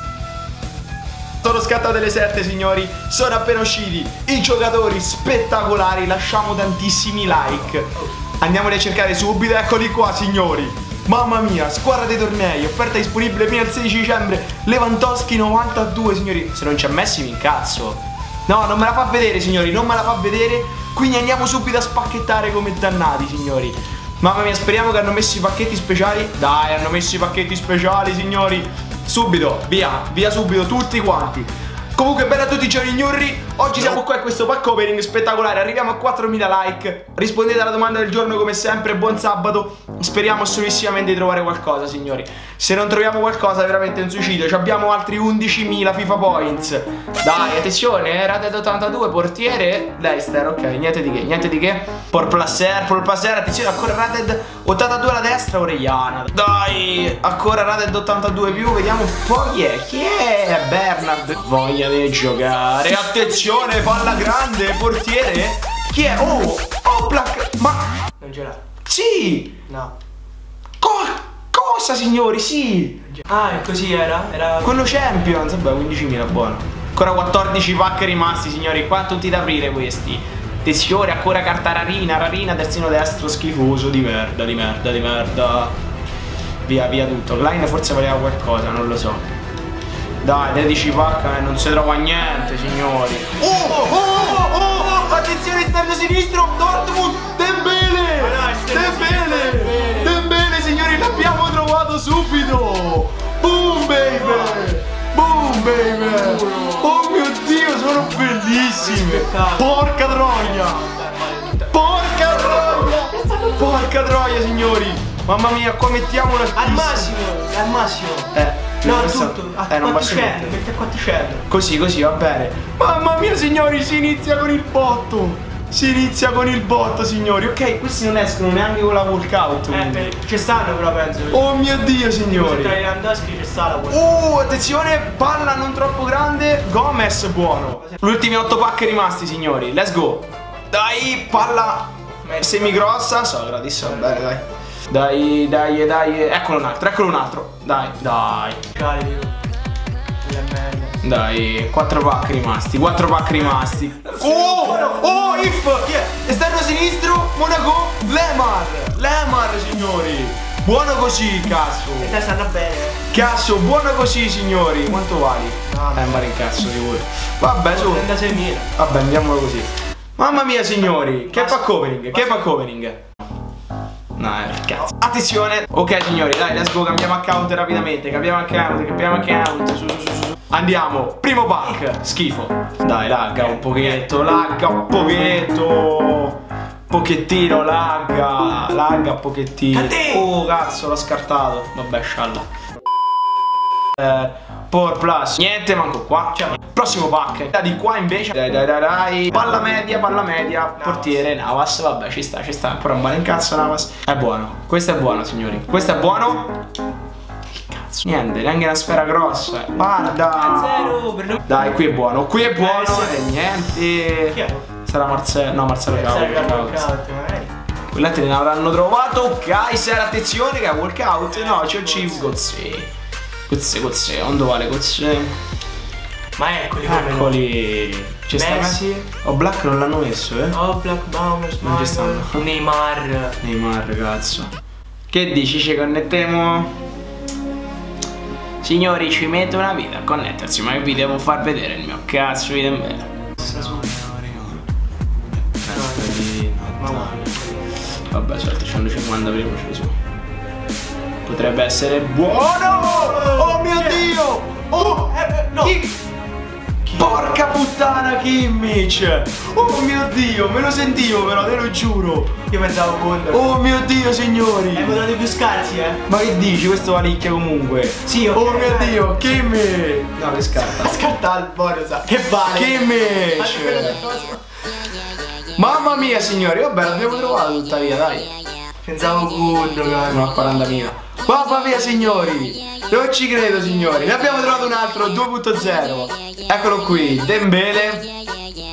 Sono scattate le 7 signori, sono appena usciti i giocatori spettacolari, lasciamo tantissimi like. Andiamoli a cercare subito, eccoli qua signori. Mamma mia, squadra dei tornei, offerta disponibile fino al 16 dicembre, Lewandowski 92 signori. Se non c'è Messi mi incazzo. No, non me la fa vedere signori, non me la fa vedere. Quindi andiamo subito a spacchettare come dannati signori. Mamma mia, speriamo che hanno messo i pacchetti speciali. Dai, hanno messo i pacchetti speciali signori. Subito, via, via subito tutti quanti. Comunque bene a tutti i giorni gnurri Oggi siamo qua a questo pack opening spettacolare Arriviamo a 4.000 like Rispondete alla domanda del giorno come sempre Buon sabato Speriamo assolutissimamente di trovare qualcosa signori Se non troviamo qualcosa è veramente un suicidio. Ci abbiamo altri 11.000 FIFA points. Dai attenzione eh, Rated 82 portiere Leicester ok niente di che Niente di che. Por placer Por placer Attenzione ancora Rated 82 alla destra Orellana. Dai ancora Rated 82 più Vediamo un po' chi è Chi è Bernard. Voglia di giocare Attenzione palla grande Portiere. Chi è? Oh Oh Black Ma Non ce l'ha. Sì! No Cosa signori? Sì Ah e così era? Era Quello Champions Vabbè 15.000 buono Ancora 14 pack rimasti signori Qua tutti da aprire questi Attenzione ancora carta rarina Rarina terzino destro schifoso Di merda di merda di merda Via via tutto Line forse valeva qualcosa Non lo so dai, 13 pacca e non si trova niente, signori. Oh, oh, oh, oh, attenzione esterno sinistro, Dortmund, baby. Oh mio Dio, sono bellissime. Porca troia. Porca troia. Porca troia, signori. Mamma mia, qua mettiamo la Al massimo, al massimo Eh. No, questa- tutto, a eh, non 400, basta metti a 400 Così, così, va bene. Mamma mia, signori, si inizia con il botto. Si inizia con il botto, signori. Ok, questi non escono neanche con la walkout. Eh, ci stanno però penso Oh mio dio, Se tra signori. i Landowski ci sta la buona Oh, attenzione, palla non troppo grande. Gomez buono. Gli ultimi 8 pack rimasti, signori. Let's go. Dai, palla semigrossa. Socratis, va bene, dai. Dai, dai, dai. Eccolo un altro, eccolo un altro. Dai, dai. Dai, 4 pack rimasti, 4 pack rimasti. Oh, oh, if! Esterno sinistro, Monaco, Lemar. Lemar, signori. Buono così, cazzo. E te stanno bene Cazzo, buono così, signori. Quanto vali? No. Eh, ma cazzo di voi. Vabbè, su. 36.000 Vabbè, andiamolo così. Mamma mia, signori. Che pack opening, che pack opening. No, eh, cazzo. Attenzione. Ok, signori, dai, let's go. Cambiamo account rapidamente. Cambiamo account, cambiamo account. Su, su, su, su. Andiamo. Primo pack. Schifo. Dai, lagga un pochetto. Lagga un pochetto. Pochettino, lagga. Lagga un pochettino. Oh, cazzo, l'ho scartato. Vabbè, scialla. Eh, Por plus Niente manco qua cioè, Prossimo pack Da di qua invece Dai dai dai dai Palla media Palla media Portiere Navas Vabbè ci sta ci sta Ancora un male in cazzo Navas È buono Questo è buono signori Questo è buono cazzo Niente Neanche una sfera grossa Guarda Zero Dai qui è buono Qui è buono Eh, sì. E niente Chi è? Sarà Marcello No Marcello ciao workout magari Quell'altro ne avranno trovato Kaiser, attenzione che ha walkout No, c'è il Chief Gozze Gozze, Gozze, quanto vale Gozze? Ma eccoli come Eccoli C'è sta Messi. Messi O Black non l'hanno messo, eh? Oh Black Bombers Non ci stanno. Neymar Neymar, ragazzo Che dici, ci connettiamo? Signori, ci mette una vita a connettersi Ma io vi devo far vedere il mio cazzo di Dembele Vabbè, certo, 150 prima ce su. Potrebbe essere buono! Oh mio dio! Oh! Eh, no. Chi- Porca puttana Kimmich! Oh mio dio, me lo sentivo però, te lo giuro! Io pensavo Gondor Oh mio dio, signori! Hai votato più scarsi eh Ma che dici? Questo valicchia comunque! Sì, ok, Oh mio dio, Kimmich! No, che scarta! Scarta il bonus Che vale Kimmich! Mamma mia, signori! Vabbè, l'abbiamo trovato tuttavia, dai! Pensavo Gundogan No, a 40.000. Mamma mia signori! Non ci credo signori! Ne abbiamo trovato un altro 2.0. Eccolo qui, Dembele.